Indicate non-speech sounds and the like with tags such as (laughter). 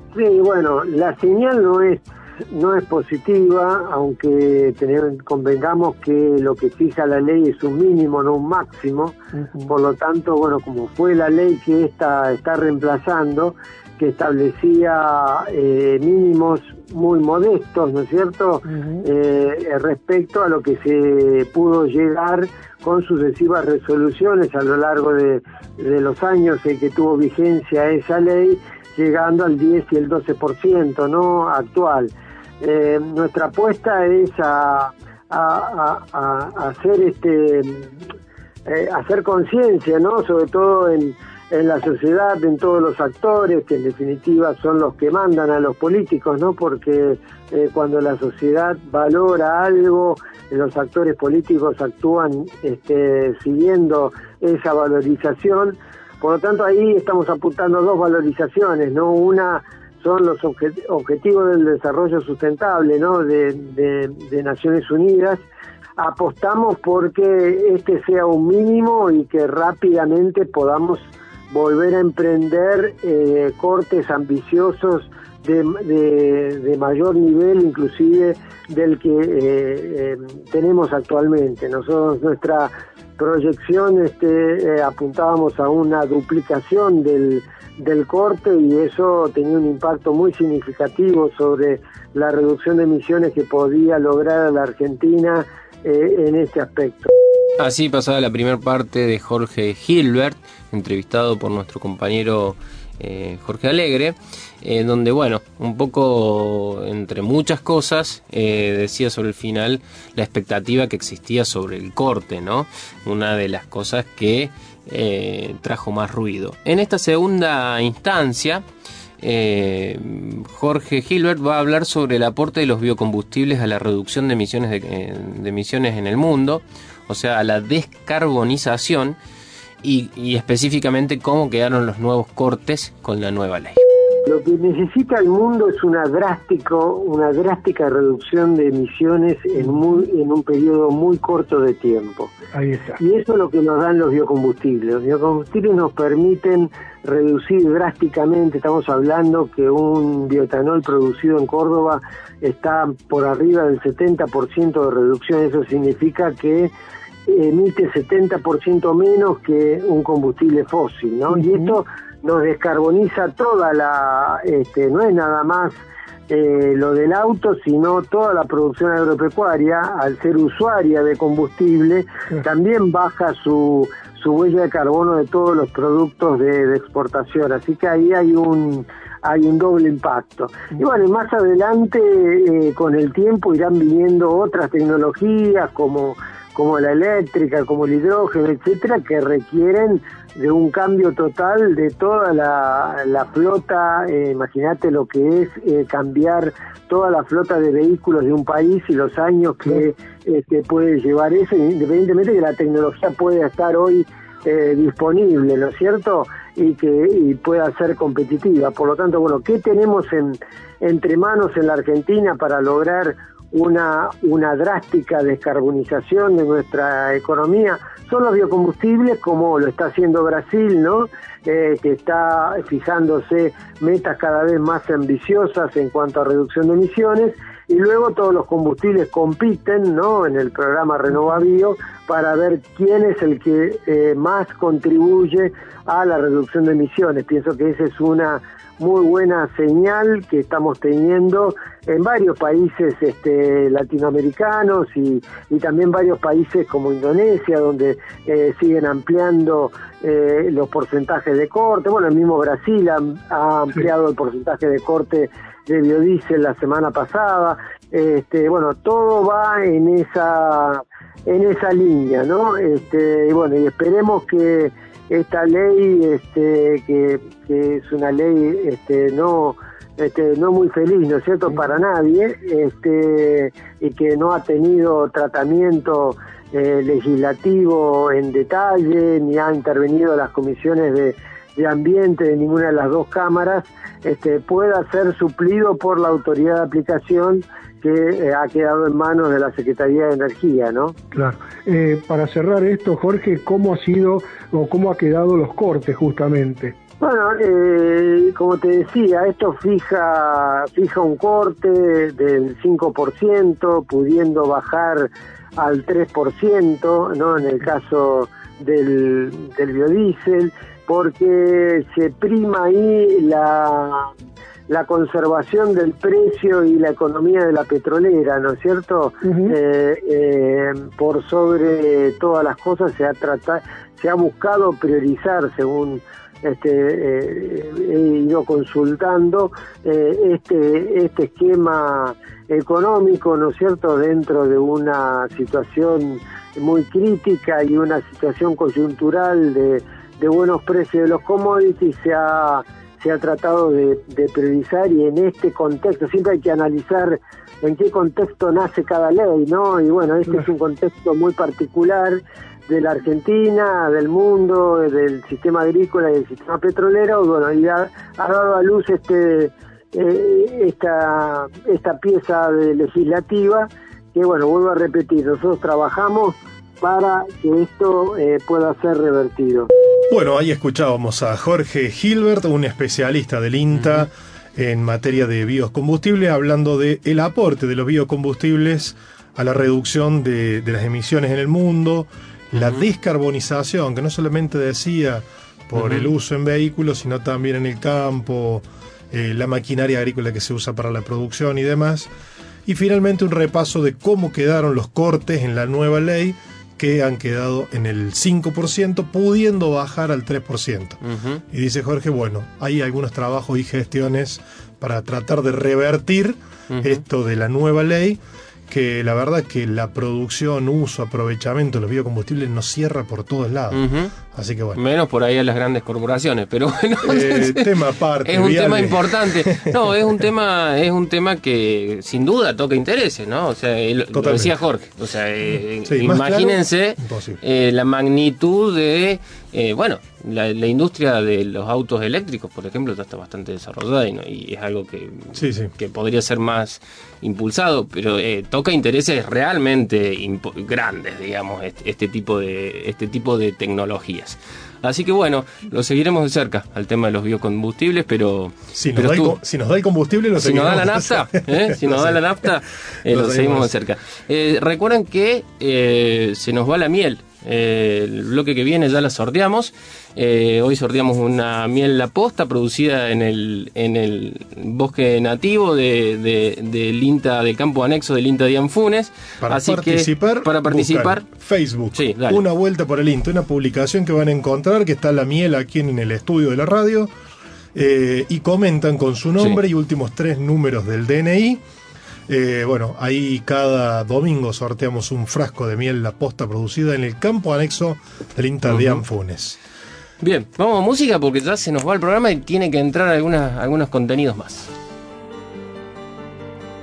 Sí, bueno, la señal no es no es positiva, aunque convengamos que lo que fija la ley es un mínimo, no un máximo. Por lo tanto, bueno, como fue la ley que esta está reemplazando, que establecía eh, mínimos muy modestos, ¿no es cierto?, eh, respecto a lo que se pudo llegar con sucesivas resoluciones a lo largo de, los años en que tuvo vigencia esa ley, llegando al 10 y el 12%, ¿no?, actual. Eh, nuestra apuesta es a, hacer este hacer conciencia, ¿no?, sobre todo en en la sociedad, en todos los actores, que en definitiva son los que mandan a los políticos, ¿no? Porque eh, cuando la sociedad valora algo, los actores políticos actúan este, siguiendo esa valorización. Por lo tanto, ahí estamos apuntando dos valorizaciones, ¿no? Una son los objetivos del desarrollo sustentable, ¿no? De, Naciones Unidas apostamos porque este sea un mínimo y que rápidamente podamos volver a emprender eh, cortes ambiciosos de, mayor nivel inclusive del que eh, eh, tenemos actualmente. Nosotros nuestra proyección este, apuntábamos a una duplicación del, del corte y eso tenía un impacto muy significativo sobre la reducción de emisiones que podía lograr la Argentina en este aspecto. Así pasaba la primera parte de Jorge Gilbert, entrevistado por nuestro compañero eh, Jorge Alegre, donde, bueno, un poco entre muchas cosas, eh, decía sobre el final la expectativa que existía sobre el corte, ¿no? Una de las cosas que eh, trajo más ruido. En esta segunda instancia, eh, Jorge Gilbert va a hablar sobre el aporte de los biocombustibles a la reducción de emisiones, de, emisiones en el mundo, o sea, a la descarbonización y específicamente cómo quedaron los nuevos cortes con la nueva ley. Lo que necesita el mundo es una drástico, una drástica reducción de emisiones en muy, en un periodo muy corto de tiempo. Ahí está. Y eso es lo que nos dan los biocombustibles. Los biocombustibles nos permiten reducir drásticamente, estamos hablando que un bioetanol producido en Córdoba está por arriba del 70% de reducción, eso significa que emite 70% menos que un combustible fósil, ¿no? Y esto nos descarboniza toda la, este, no es nada más eh, lo del auto, sino toda la producción agropecuaria, al ser usuaria de combustible, también baja su, su huella de carbono de todos los productos de, de exportación. Así que ahí hay un hay un doble impacto. Y bueno, más adelante, eh, con el tiempo, irán viniendo otras tecnologías como como la eléctrica, como el hidrógeno, etcétera, que requieren de un cambio total de toda la, la flota, eh, imagínate lo que es eh, cambiar toda la flota de vehículos de un país y los años que este, puede llevar eso, independientemente de que la tecnología pueda estar hoy eh, disponible, ¿no es cierto? Y que y pueda ser competitiva. Por lo tanto, bueno, ¿qué tenemos en, entre manos en la Argentina para lograr una, una drástica descarbonización de nuestra economía son los biocombustibles, como lo está haciendo Brasil, ¿no? Eh, que está fijándose metas cada vez más ambiciosas en cuanto a reducción de emisiones, y luego todos los combustibles compiten, ¿no? En el programa Renovabio para ver quién es el que eh, más contribuye a la reducción de emisiones. Pienso que esa es una muy buena señal que estamos teniendo en varios países este, latinoamericanos y, y también varios países como Indonesia, donde eh, siguen ampliando eh, los porcentajes de corte. Bueno, el mismo Brasil ha, ampliado el porcentaje de corte de biodiesel la semana pasada. Este, bueno, todo va en esa en esa línea, ¿no? Este, y bueno, y esperemos que esta ley este, que, que es una ley este, no este, no muy feliz, ¿no es cierto?, para nadie, este, y que no ha tenido tratamiento eh, legislativo en detalle, ni ha intervenido las comisiones de, de ambiente de ninguna de las dos cámaras, este, pueda ser suplido por la autoridad de aplicación que eh, ha quedado en manos de la Secretaría de Energía, ¿no? Claro. Eh, para cerrar esto, Jorge, ¿cómo ha sido o cómo ha quedado los cortes justamente? Bueno, eh, como te decía, esto fija, fija un corte del 5%, pudiendo bajar al 3%, ¿no? En el caso del, del biodiesel, porque se prima ahí la, la conservación del precio y la economía de la petrolera, ¿no es cierto? Eh, eh, por sobre todas las cosas se ha tratado, se ha buscado priorizar según este, eh, he ido consultando eh, este, este esquema económico, ¿no es cierto?, dentro de una situación muy crítica y una situación coyuntural de, de buenos precios de los commodities, se ha, se ha tratado de, de priorizar y en este contexto, siempre hay que analizar en qué contexto nace cada ley, ¿no? Y bueno, este es un contexto muy particular de la Argentina, del mundo, del sistema agrícola y del sistema petrolero, bueno, y ha, ha dado a luz este eh, esta esta pieza de legislativa que bueno, vuelvo a repetir, nosotros trabajamos para que esto eh, pueda ser revertido. Bueno, ahí escuchábamos a Jorge Gilbert, un especialista del INTA en materia de biocombustibles, hablando de el aporte de los biocombustibles a la reducción de, de las emisiones en el mundo, la descarbonización, que no solamente decía por el uso en vehículos, sino también en el campo, eh, la maquinaria agrícola que se usa para la producción y demás. Y finalmente un repaso de cómo quedaron los cortes en la nueva ley que han quedado en el 5%, pudiendo bajar al 3%. Ujú. Y dice Jorge, bueno, hay algunos trabajos y gestiones para tratar de revertir esto de la nueva ley, que la verdad que la producción, uso, aprovechamiento de los biocombustibles no cierra por todos lados. Así que bueno. Menos por ahí a las grandes corporaciones, pero (laughs) bueno. Eh, tema aparte. Es un tema importante. (laughs) No, es un tema, es un tema que sin duda toca intereses, ¿no? O sea, él- lo decía Jorge. O sea, eh, Sí, imagínense claro, eh, la magnitud de, eh, bueno, la, la industria de los autos eléctricos, por ejemplo, ya está bastante desarrollada y, no- y es algo que, Sí, sí. que podría ser más impulsado, pero eh, toca intereses realmente grandes, digamos, este, este tipo de este tipo de tecnologías. Así que bueno, lo seguiremos de cerca al tema de los biocombustibles, pero, Si nos, pero da el, si nos da el combustible, lo si nos da la nafta, ¿eh? si nos da la nafta, (laughs) eh, Lo lo seguimos de cerca. Eh, recuerden que se nos va la miel. Eh, el bloque que viene ya la sorteamos. Eh, hoy sorteamos una miel la posta producida en el, en el bosque nativo de, de- del INTA, del campo anexo del INTA de Anfunes. Para Así participar, que para participar, Facebook, Sí, una vuelta por el INTA, una publicación que van a encontrar, que está la miel aquí en el estudio de la radio, eh, y comentan con su nombre Sí. y últimos tres números del DNI. Eh, bueno, ahí cada domingo sorteamos un frasco de miel la posta producida en el campo anexo del INTA de Anfunes. Bien, vamos a música porque ya se nos va el programa y tiene que entrar algunas, algunos contenidos más.